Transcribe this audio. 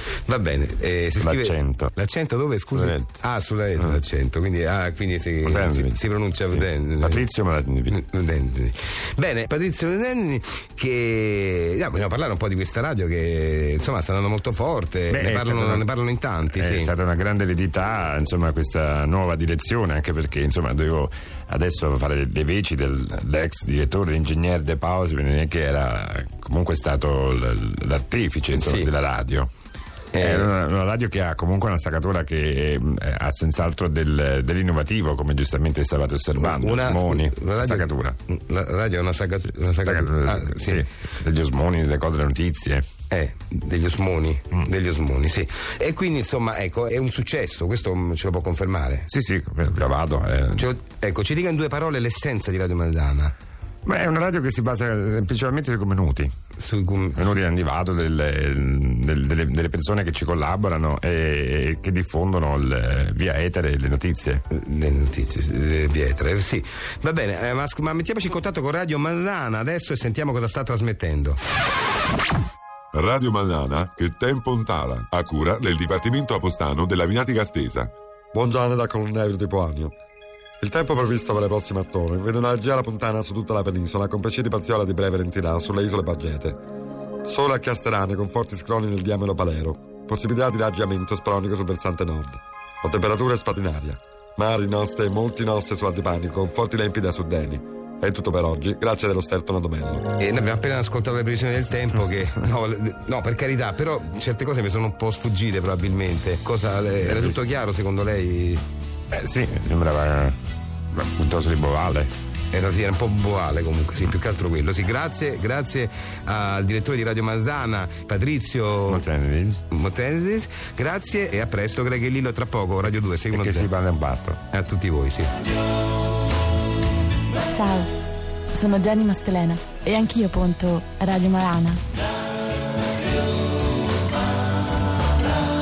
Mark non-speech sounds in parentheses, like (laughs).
Va bene. eh, si scrive- L'accento. L'accento dove, scusi? Sulla lettera. Ah, sulla lettera, l'accento. Quindi, ah, quindi si, si, Molotenovi. si pronuncia Sì. Udendini. Patrizio Molotenovi. Udendini. Bene, Patrizio Udendini, che no, vogliamo parlare un po' di questa radio che insomma sta andando molto forte, Beh, ne, è parlano, stata una- ne parlano in tanti. È sì. stata una grande eredità, insomma, questa nuova direzione, anche perché, insomma, dovevo adesso fare le, le veci del- dell'ex direttore, l'ingegnere De Pausini, che era comunque stato l- l'artefice insomma, Sì. della radio. Eh. È una, una radio che ha comunque una staccatura che eh, ha senz'altro del- dell'innovativo, come giustamente stavate osservando. Osmoni, la radio- staccatura. La radio è una saga- una Staccatura, sagatura. Ah, sì. sì, degli osmoni, delle cose, delle notizie. Mm. Eh, degli osmoni, degli osmoni, sì. E quindi insomma, ecco, è un successo, questo mm, ce lo può confermare. Sì, sì, la vado. eh. Ce lo- ecco, ci dica in due parole l'essenza di Radio Maldana. Ma è una radio che si basa eh, principalmente sui minuti. Su cum- un ordine arrivato delle, del- delle- delle persone che ci collaborano e, e che diffondono il- via etere le notizie. le notizie, sì, le pietre, eh, sì. Va bene, eh, ma, sc- ma mettiamoci in contatto con Radio Maldana adesso e sentiamo cosa sta trasmettendo. Radio Manana che tempo ontala, a cura del Dipartimento Apostano della Vinatica Stesa. Buongiorno da Colonnevro di Poanio. Il tempo previsto per le prossime otto ore vede una leggera puntana su tutta la penisola con precipitazioni di breve lentirà sulle isole Baggete. Solo a Casterane con forti scroni nel diamelo Palero. Possibilità di raggiamento spronico sul versante nord. Con temperature spatinaria. Mari, noste e molti noste su Altipanico con forti lempi da suddeni. È tutto per oggi, grazie dello sterto Nadomello. E noi abbiamo appena ascoltato le previsioni del (laughs) tempo che... No, le- no, per carità, però certe cose mi sono un po' sfuggite probabilmente. Cosa, le- era tutto chiaro secondo lei? Eh sì, sembrava eh, piuttosto di Bovale. Era, sì, era un po' boale comunque, sì, più che altro quello. Sì, grazie, grazie al direttore di Radio Marzana, Patrizio Moltenevis, Motensis. Grazie e a presto, Greg e Lillo, tra poco, Radio 2, Perché si 610. parla in batto. A tutti voi, sì. Ciao, sono Gianni Mastelena e anch'io ponto Radio Marana.